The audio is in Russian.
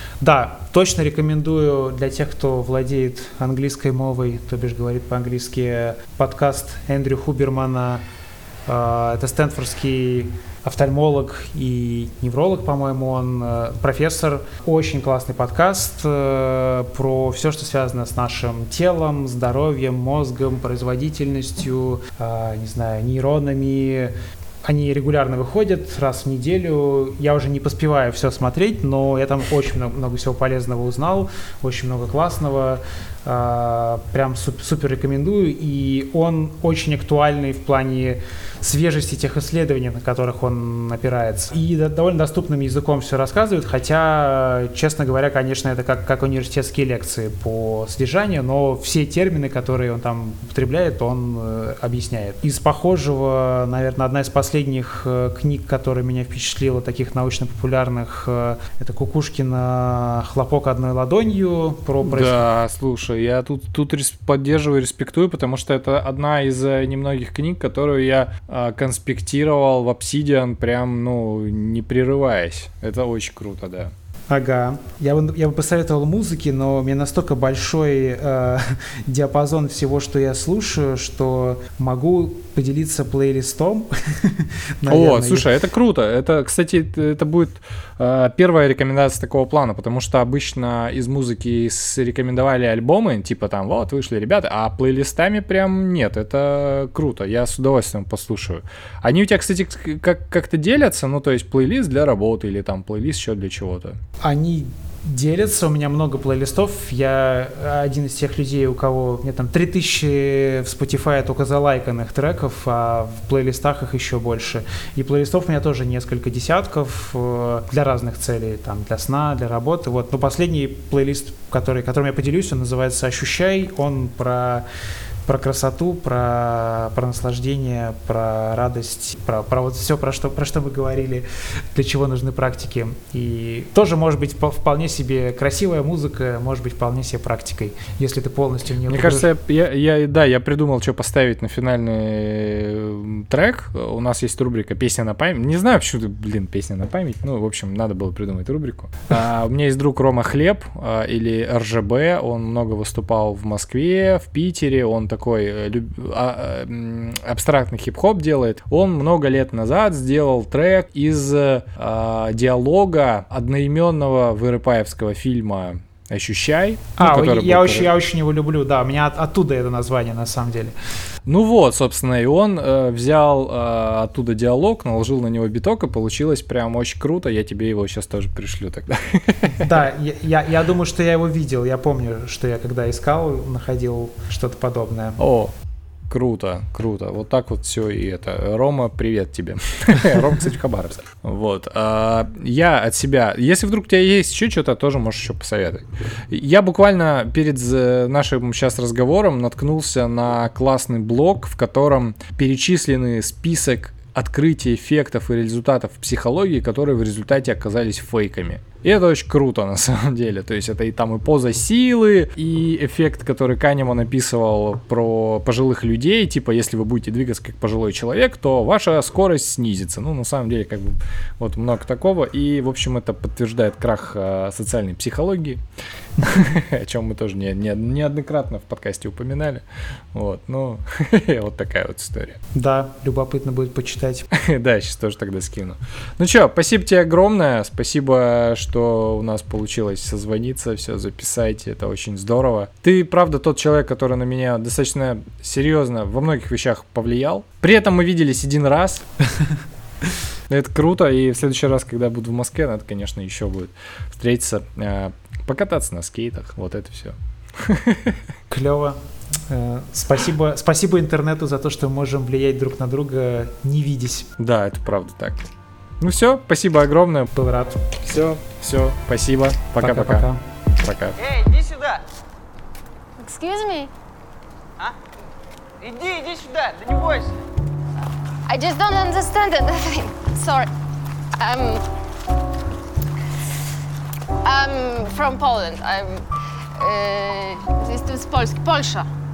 Да, точно рекомендую для тех, кто владеет английской мовой, то бишь говорит по-английски, подкаст Эндрю Хубермана. А, это стэнфордский офтальмолог и невролог, по-моему, он э, профессор. Очень классный подкаст э, про все, что связано с нашим телом, здоровьем, мозгом, производительностью, а, не знаю, нейронами, они регулярно выходят раз в неделю. Я уже не поспеваю все смотреть, но я там очень много, много всего полезного узнал, очень много классного. А, прям супер рекомендую. И он очень актуальный в плане свежести тех исследований, на которых он опирается. И довольно доступным языком все рассказывает, хотя, честно говоря, конечно, это как, как университетские лекции по содержанию, но все термины, которые он там употребляет, он э, объясняет. Из похожего, наверное, одна из последних э, книг, которая меня впечатлила, таких научно-популярных, э, это Кукушкина «Хлопок одной ладонью» про... Да, слушай, я тут, тут поддерживаю, респектую, потому что это одна из немногих книг, которую я конспектировал в Obsidian прям, ну, не прерываясь. Это очень круто, да. Ага. Я бы, я бы посоветовал музыки, но у меня настолько большой э, диапазон всего, что я слушаю, что могу поделиться плейлистом. О, слушай, это круто. Это, кстати, это будет э, первая рекомендация такого плана, потому что обычно из музыки рекомендовали альбомы, типа там, вот, вышли ребята, а плейлистами прям нет. Это круто. Я с удовольствием послушаю. Они у тебя, кстати, как- как-то делятся, ну, то есть плейлист для работы или там плейлист еще для чего-то? Они делятся, у меня много плейлистов. Я один из тех людей, у кого меня там 3000 в Spotify только залайканных треков, а в плейлистах их еще больше. И плейлистов у меня тоже несколько десятков э, для разных целей, там для сна, для работы. Вот. Но последний плейлист, который, которым я поделюсь, он называется «Ощущай». Он про про красоту, про, про наслаждение, про радость, про, про вот все, про что, про что мы говорили, для чего нужны практики. И тоже может быть вполне себе красивая музыка, может быть вполне себе практикой, если ты полностью не Мне кажется, я, я, да, я придумал, что поставить на финальный э, трек. У нас есть рубрика «Песня на память». Не знаю, почему, блин, «Песня на память». Ну, в общем, надо было придумать рубрику. А, у меня есть друг Рома Хлеб а, или РЖБ. Он много выступал в Москве, в Питере. Он такой э, а, абстрактный хип-хоп делает. Он много лет назад сделал трек из а, диалога одноименного вырыпаевского фильма «Ощущай». А, ну, я, очень, я очень его люблю, да, у меня от, оттуда это название на самом деле. Ну вот, собственно, и он э, взял э, оттуда диалог, наложил на него биток, и получилось прям очень круто. Я тебе его сейчас тоже пришлю тогда. Да, я, я, я думаю, что я его видел. Я помню, что я когда искал, находил что-то подобное. О, Круто, круто. Вот так вот все и это. Рома, привет тебе. Рома, кстати, Хабаровск. Вот. А, я от себя, если вдруг у тебя есть еще что-то, тоже можешь еще посоветовать. Я буквально перед нашим сейчас разговором наткнулся на классный блог, в котором перечислены список открытий эффектов и результатов психологии, которые в результате оказались фейками. И это очень круто на самом деле. То есть это и там и поза силы, и эффект, который Канеман описывал про пожилых людей. Типа, если вы будете двигаться как пожилой человек, то ваша скорость снизится. Ну, на самом деле, как бы вот много такого. И, в общем, это подтверждает крах э, социальной психологии, о чем мы тоже не, не, неоднократно в подкасте упоминали. Вот, ну, вот такая вот история. Да, любопытно будет почитать. да, сейчас тоже тогда скину. Ну что, спасибо тебе огромное. Спасибо, что у нас получилось созвониться, все записать, это очень здорово. Ты, правда, тот человек, который на меня достаточно серьезно во многих вещах повлиял. При этом мы виделись один раз. Это круто, и в следующий раз, когда буду в Москве, надо, конечно, еще будет встретиться, э, покататься на скейтах, вот это все. Клево. Э, спасибо, спасибо интернету за то, что мы можем влиять друг на друга, не видясь. Да, это правда так. Ну все, спасибо огромное. Был рад. Все, все, спасибо. Пока-пока. Пока. Эй, иди сюда. Excuse me. А? Иди, иди сюда, да не бойся. I just don't understand it. Sorry. I'm, from Poland. I'm, uh, jestem z Polski. Polsza.